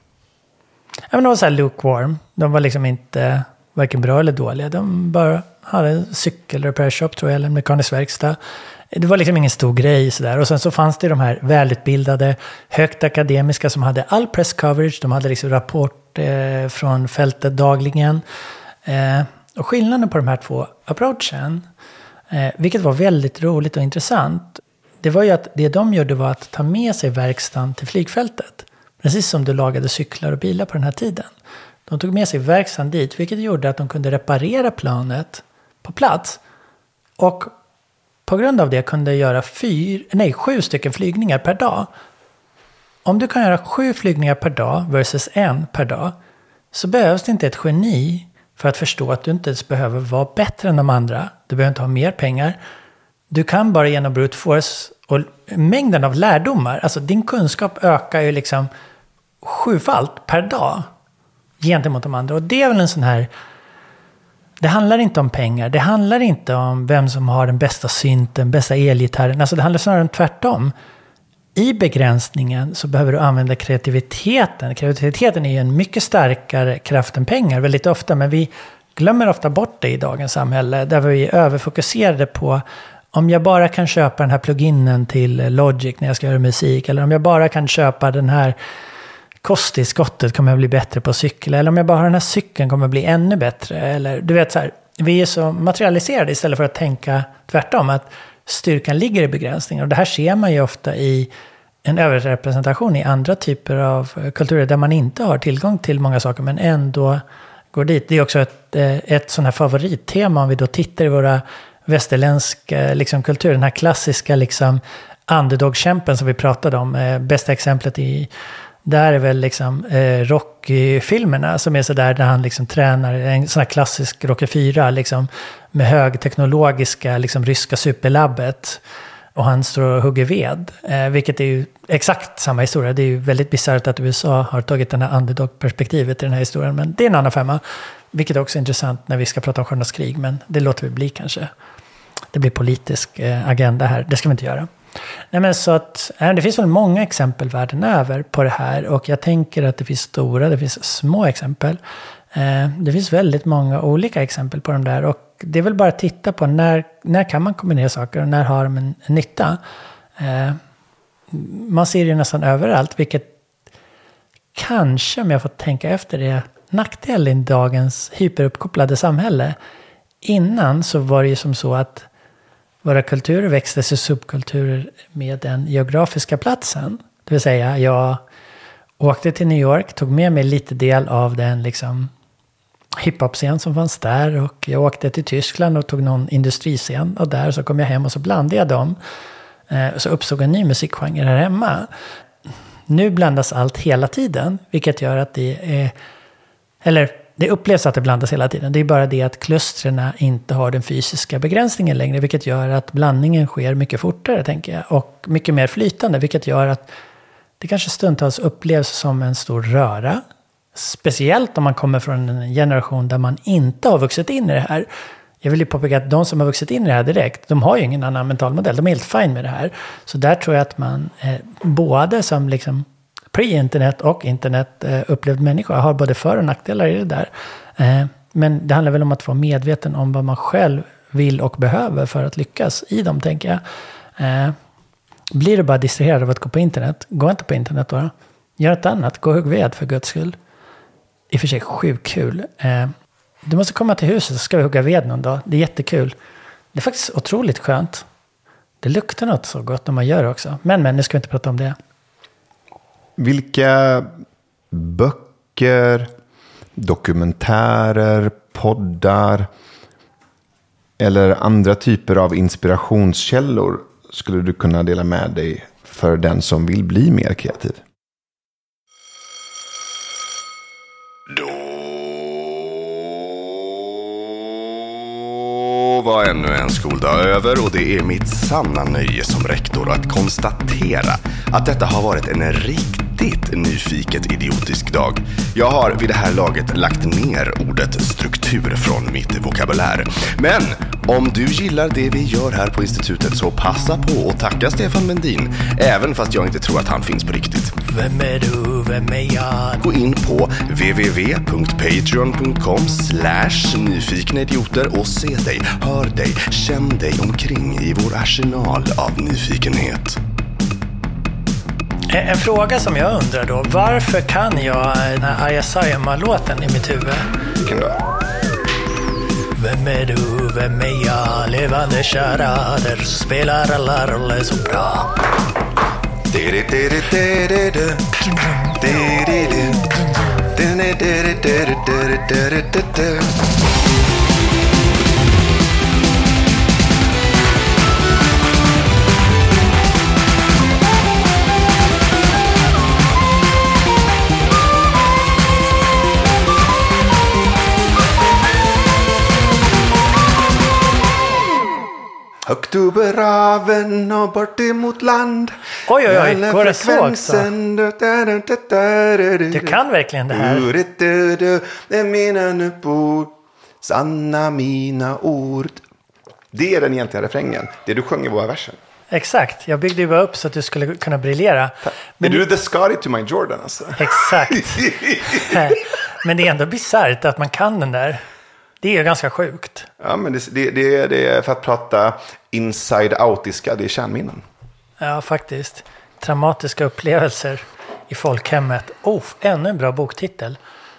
Ja, men de var så här lukewarm. De var liksom inte varken bra eller dåliga. De bara hade en cykelrepair shop tror jag, eller en mekanisk verkstad. Det var liksom ingen stor grej sådär. Och sen så fanns det de här välutbildade, högt akademiska som hade all press coverage. De hade liksom rapport eh, från fältet dagligen. Eh, och skillnaden på de här två approachen, eh, vilket var väldigt roligt och intressant, det var ju att det de gjorde var att ta med sig verkstaden till flygfältet. Precis som du lagade cyklar och bilar på den här tiden. De tog med sig verkstaden dit, vilket gjorde att de kunde reparera planet på plats. Och på grund av det kunde göra fyr, nej, sju stycken flygningar per dag. Om du kan göra sju flygningar per dag versus en per dag så behövs det inte ett geni för att förstå att du inte ens behöver vara bättre än de andra. Du behöver inte ha mer pengar. Du kan bara genom brute force och mängden av lärdomar, alltså din kunskap ökar ju liksom sjufalt per dag gentemot de andra. Och det är väl en sån här... Det handlar inte om pengar. Det handlar inte om vem som har den bästa synten, bästa elgitarren. Alltså det handlar snarare om tvärtom. I begränsningen så behöver du använda kreativiteten. Kreativiteten är ju en mycket starkare kraft än pengar väldigt ofta. Men vi glömmer ofta bort det i dagens samhälle. Där vi är överfokuserade på om jag bara kan köpa den här pluginen till Logic när jag ska göra musik. Eller om jag bara kan köpa den här kosttillskottet kommer jag bli bättre på att cykla. Eller om jag bara har den här cykeln kommer jag bli ännu bättre. Eller du vet så här, vi är så materialiserade istället för att tänka tvärtom. Att styrkan ligger i begränsningar. Och det här ser man ju ofta i en överrepresentation i andra typer av kulturer där man inte har tillgång till många saker men ändå går dit. Det är också ett, eh, ett sånt här favorittema om vi då tittar i våra västerländska eh, liksom, kultur. Den här klassiska liksom, underdog-kämpen som vi pratade om. Eh, bästa exemplet i där är väl liksom eh, Rocky-filmerna som är sådär där han liksom tränar, en sån här klassisk Rocky 4, liksom med högteknologiska liksom ryska superlabbet. och han står och hugger ved. Eh, vilket är ju exakt samma historia. Det är ju väldigt bisarrt att USA har tagit den här underdog-perspektivet i den här historien. Men det är en annan femma. Vilket också är intressant när vi ska prata om Stjärnornas krig. Men det låter vi bli kanske. Det blir politisk eh, agenda här. Det ska vi inte göra. Nej, men så att, eh, det finns väl många exempel världen över på det här. Och jag tänker att det finns stora, det finns små exempel. Eh, det finns väldigt många olika exempel på de där. Och det är väl bara att titta på när, när kan man kombinera saker och när har de en, en nytta. Eh, man ser det nästan överallt, vilket kanske, om jag får tänka efter det, nackdel i dagens hyperuppkopplade samhälle. Innan så var det ju som så att våra kulturer växte sig subkulturer med den geografiska platsen. Det vill säga, jag åkte till New York, tog med mig lite del av den liksom hiphop-scen som fanns där. Och jag åkte till Tyskland och tog någon industriscen. Och där så kom jag hem och så blandade jag dem. Eh, så uppstod en ny musikgenre här hemma. Nu blandas allt hela tiden, vilket gör att det är... Eller det upplevs att det blandas hela tiden. Det är bara det att klustren inte har den fysiska begränsningen längre, vilket gör att blandningen sker mycket fortare, tänker jag. Och mycket mer flytande, vilket gör att det kanske stundtals upplevs som en stor röra. Speciellt om man kommer från en generation där man inte har vuxit in i det här. Jag vill ju påpeka att de som har vuxit in i det här direkt, de har ju ingen annan mental modell. De är helt fine med det här. Så där tror jag att man, eh, både som liksom pre-internet och internet eh, upplevd människa har både för och nackdelar i det där. Eh, men det handlar väl om att vara medveten om vad man själv vill och behöver för att lyckas i dem, tänker jag. Eh, blir du bara distraherad av att gå på internet, gå inte på internet då. Gör ett annat, gå och hugg ved för guds skull. I och för sig sjukt kul. Eh, du måste komma till huset så ska vi hugga ved någon dag. Det är jättekul. Det är faktiskt otroligt skönt. Det luktar något så gott när man gör det också. Men, men, nu ska vi inte prata om det. Vilka böcker, dokumentärer, poddar eller andra typer av inspirationskällor skulle du kunna dela med dig för den som vill bli mer kreativ? Var ännu en skoldag över och det är mitt sanna nöje som rektor att konstatera att detta har varit en riktig riktigt nyfiket idiotisk dag. Jag har vid det här laget lagt ner ordet struktur från mitt vokabulär. Men om du gillar det vi gör här på institutet så passa på att tacka Stefan Mendin, även fast jag inte tror att han finns på riktigt. Vem är du? Vem är jag? Gå in på www.patreon.com slash nyfikna idioter och se dig, hör dig, känn dig omkring i vår arsenal av nyfikenhet. En fråga som jag undrar då. Varför kan jag den här Aya Sayama-låten i mitt huvud? Vilken då? Vem är du? Vem är jag? Levande charader spelar alla roller så bra. Högt över raven och bort emot land. Oj, oj, oj, går det så frekvensen, du- kan verkligen det här. Det mina nu bor, sanna mina ord. Det är den egentliga refrängen. Det du sjöng i våra versen. Exakt. Jag byggde ju bara upp så att du skulle kunna briljera. är du the Scotty to my Jordan alltså? Exakt. Men det är ändå bisarrt att man kan den där. Det är ganska sjukt. Ja, men det, det, det, det är för att prata inside outiska, det är kärnminnen. Ja, faktiskt. Traumatiska upplevelser i folkhemmet. Oh, ännu en bra boktitel.